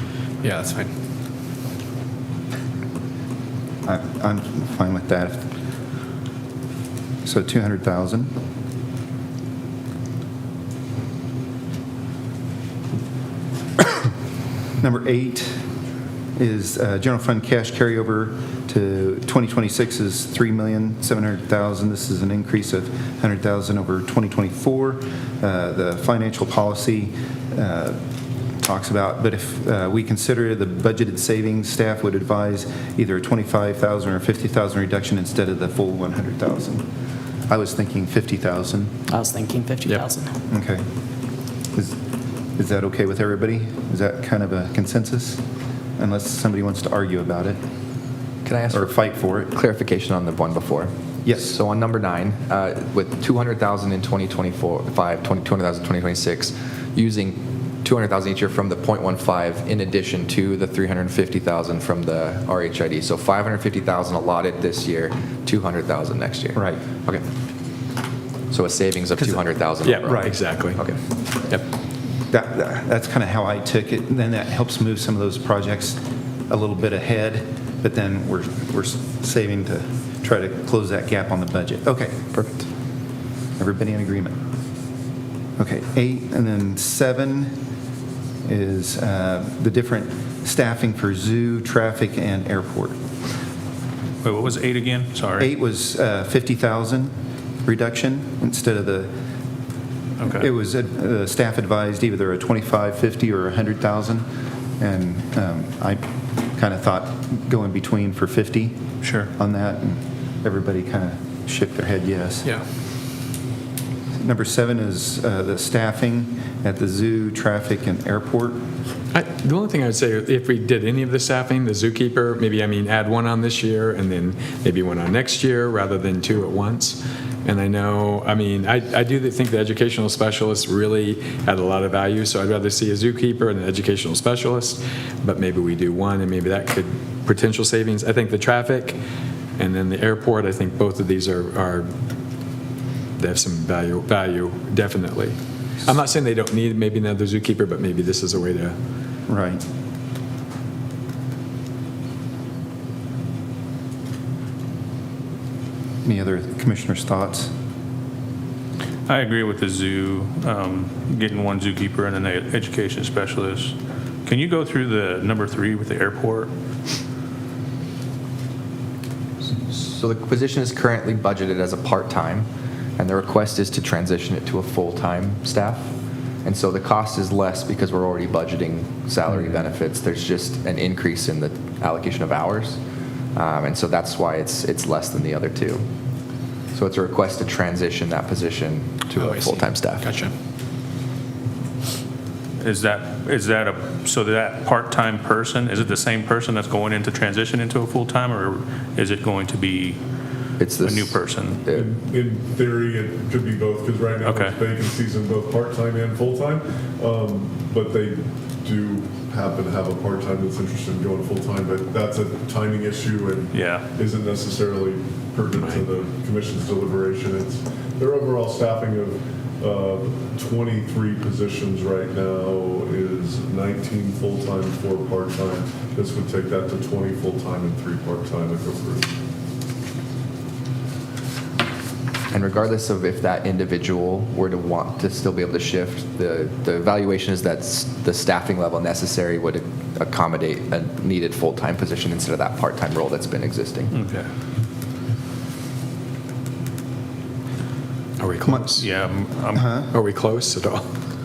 Yeah, that's fine. I- I'm fine with that. So 200,000. Number eight is uh, general fund cash carryover to 2026 is 3,700,000. This is an increase of 100,000 over 2024. Uh, The financial policy uh, talks about, but if uh, we consider the budgeted savings, staff would advise either a 25,000 or 50,000 reduction instead of the full 100,000. I was thinking 50,000. I was thinking 50,000. Okay. Is, is that okay with everybody? Is that kind of a consensus? Unless somebody wants to argue about it Can I ask or for fight for it. clarification on the one before? Yes. So on number nine, uh, with 200,000 in 2024, 5, 20 200,000 in 2026, using 200,000 each year from the .15 in addition to the 350,000 from the RHID. So 550,000 allotted this year, 200,000 next year. Right. Okay. So a savings of 200,000. Yeah, overall. right, exactly. Okay. Yep. That, that- that's kind of how I took it, and then that helps move some of those projects a little bit ahead, but then we're, we're saving to try to close that gap on the budget. Okay, perfect. Everybody in agreement? Okay, eight, and then seven is uh, the different staffing for zoo, traffic, and airport. Wait, what was eight again? Sorry. Eight was uh, 50,000 reduction instead of the Okay. it was, uh, staff advised either a 25, 50, or 100,000, and um, I kind of thought go in between for 50. Sure. On that, and everybody kind of shook their head yes. Yeah. Number seven is uh, the staffing at the zoo, traffic, and airport. I- The only thing I would say, if we did any of the staffing, the zookeeper, maybe, I mean, add one on this year and then maybe one on next year rather than two at once. And I know, I mean, I, I do think the educational specialist really had a lot of value, so I'd rather see a zookeeper and an educational specialist, but maybe we do one and maybe that could, potential savings. I think the traffic and then the airport, I think both of these are, are they have some value, value, definitely. I'm not saying they don't need maybe another zookeeper, but maybe this is a way to Right. Any other commissioners' thoughts? I agree with the zoo, um, getting one zookeeper and an e- education specialist. Can you go through the number three with the airport? So the position is currently budgeted as a part-time, and the request is to transition it to a full-time staff. And so the cost is less because we're already budgeting salary Mm-hmm. benefits. There's just an increase in the allocation of hours. Um, And so that's why it's, it's less than the other two. So it's a request to transition that position Oh, to a full-time staff. Gotcha. Is that, is that a, so that part-time person, is it the same person that's going into transition into a full-time, or is it going to be It's a this- new person? Mm-hmm. Yeah. In theory, it could be both, because right now Okay. there's vacancies in both part-time and full-time. Um, But they do happen to have a part-time that's interested in going full-time, but that's a timing issue and Yeah. isn't necessarily pertinent to the commission's deliberation. It's their overall staffing of uh, 23 positions right now is 19 full-time, four part-time. This would take that to 20 full-time and three part-time if approved. And regardless of if that individual were to want to still be able to shift, the, the evaluation is that s- the staffing level necessary would accommodate a needed full-time position instead of that part-time role that's been existing. Hmm. Okay. Are we close? Yeah, I'm- I'm Are we close at all?